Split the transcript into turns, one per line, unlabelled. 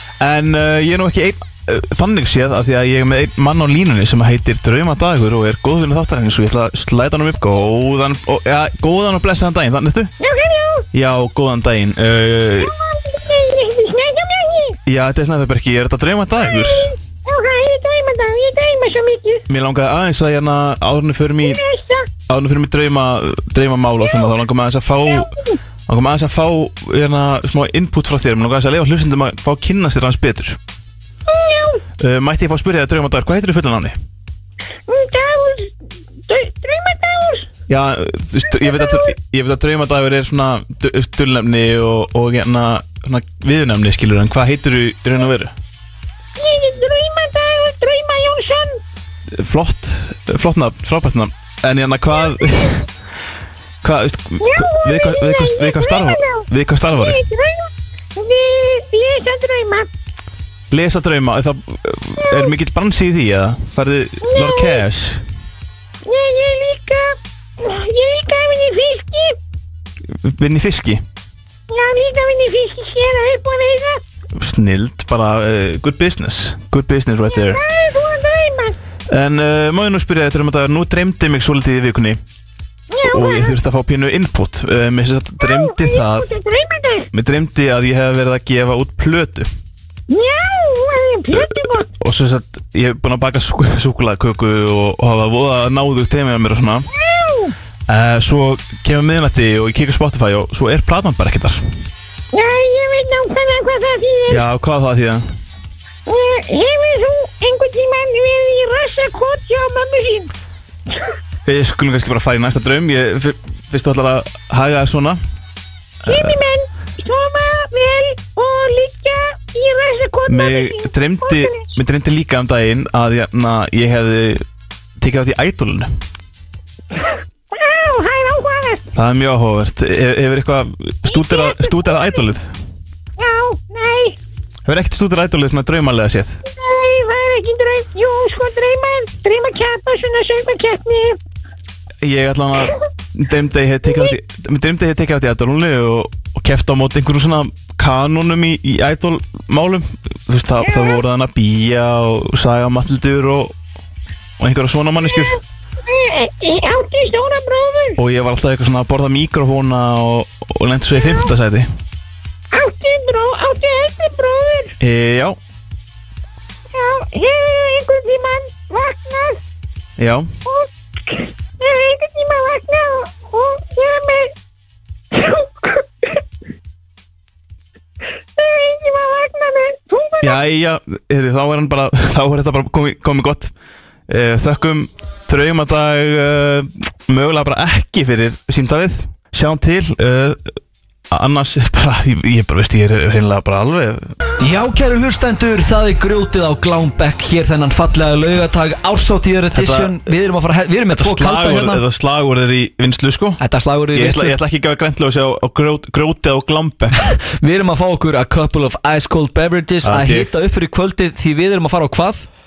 En uh, ég er nú ekki einn uh, þannig séð af því að ég er með einn mann á línunni sem heitir Draumadagur og er góðvinni þáttarhengis og ég ætla að slæta hann um upp góðan og, ja, góðan og blessaðan daginn, þannig ertu?
Já, hæljó,
Já, góðan daginn uh,
ég er snæðamæði.
Já, þetta er Snæðurbergi, er þetta Draumadagur?
Já, hæ, ég dæma það, ég dæma svo mikið.
Mér langaði aðeins að hérna árunni fyrir mig
Þessa,
ánum fyrir mig drauma, drauma mála og svona þá langar maður aðeins að fá langar maður aðeins að fá hérna, smá input frá þér mér langar aðeins að leifa hlustundum að fá að kynna sér hans betur
já,
uh, Mætti ég fá að spyrja þér drauma dagur, hvað heitir þú fullan áni?
dagur, drauma dagur.
Já, þú veist, ég veit að, ég veit að drauma dagur er svona du- dulnefni og, og hérna, svona viðnefni skilur en hvað heitir þú í raun og veru?
Ég er drauma dagur, drauma Jónsson.
Flott, flott nafn, frábært nafn en hérna hvað hvað, veist, við hvað, við hvað, við hvað starfa við hvað starfar
Ég er drauma, við, ég er það drauma.
Lesa drauma, er, það, er mikill bransi í því eða? Færði Lord Cash?
Ég er líka, ég er líka að vinni fiski.
Vinn í fiski?
Já, líka að vinni fiski sér að upp og reyna.
Snild, bara uh, good business Good business right there
Það er þú að drauma.
En uh, má ég nú spyrja þetta um þetta Nú dreymdi mig svolítið í vikunni
Já,
Og ég þurfti að fá pínu input uh, Mér sem sagt dreymdi það
Drauma dag.
Mér dreymdi að ég hef verið að gefa út plötu
Já, það er plötum og...
Og sem sagt, ég hef búin að baka súkulaðköku Og, og hafa voða náðu teimið að mér og svona
Já.
uh, Svo kemur miðnætti og ég kikið Spotify Og svo er platan bara ekki þar
Já, ég veit nákvæmlega hvað það þýðir.
Já, hvað á það því að?
Eh, Hefur þú einhvern tímann verið í rassakot hjá mammu sín?
Við skulum kannski bara fara í næsta draum Ég, fyr- fyrst þú ætlar að haga það svona
Kimi menn, koma vel og liggja í rassakot mammu
Mig
sín.
dreymdi,
Ótrúlegt.
mig dreymdi líka um daginn að ég, na, ég hefði tekið þátt í ædolinu
Á, það er áhugaðast.
Það er mjög áhugavert He- Hefur eitthvað stúderað stúdera ædolið?
Já, nei,
Hefur ekkert stúderað ædolið svona draumalega séð?
nei, það er ekki draum. Jú, sko, drauma, drauma kjappa, svona sögma kjapni.
Ég ætla hann að dreymdi að ég hefði tekið þátt í Mér dreymdi að ég hefði tekið þátt í ædolinu og, og keft á móti einhverjum svona kanonum í, í ædolmálum Þú veist, það, það voru þannig að býja og saga matildur og, og einhverja svona manneskjur
Ég átti Eh, stóra bróður,
og ég var alltaf eitthvað svona að borða mikrofóna og, og lendi svo í fimmta sæti
átti bró, átti eldri bróður.
e, Já,
Já, hefur einhvern tímann vaknað
já
og hefur einhvern tímann vaknað og, og hefur með hefur einhvern tímann vaknað með tungun
Jæja, heyrðu, þá er hann bara þá er þetta bara komið komi gott e, Þökkum draumadag e, mögulega bara ekki fyrir símtalið Sjáum til e, annars bara, ég, ég bara veist ég er hreinlega bara alveg
Já, kæru hlustendur, það er grjótið á Glámbekk hér þennan fallega laugatag ársóttíður edition Við erum að fara, við erum með tvo kalda
slagorð-
hérna
Þetta slagorð er í vinslu sko
Þetta slagur í
Ég ætla,
viðslu
ég ætla ekki að gefa græntljósi á, á grót, gróti á glambe
Við erum að fá okkur a couple of ice cold beverages
Ah,
að
djöfull.
hita upp fyrir kvöldið því við erum að fara á hvað?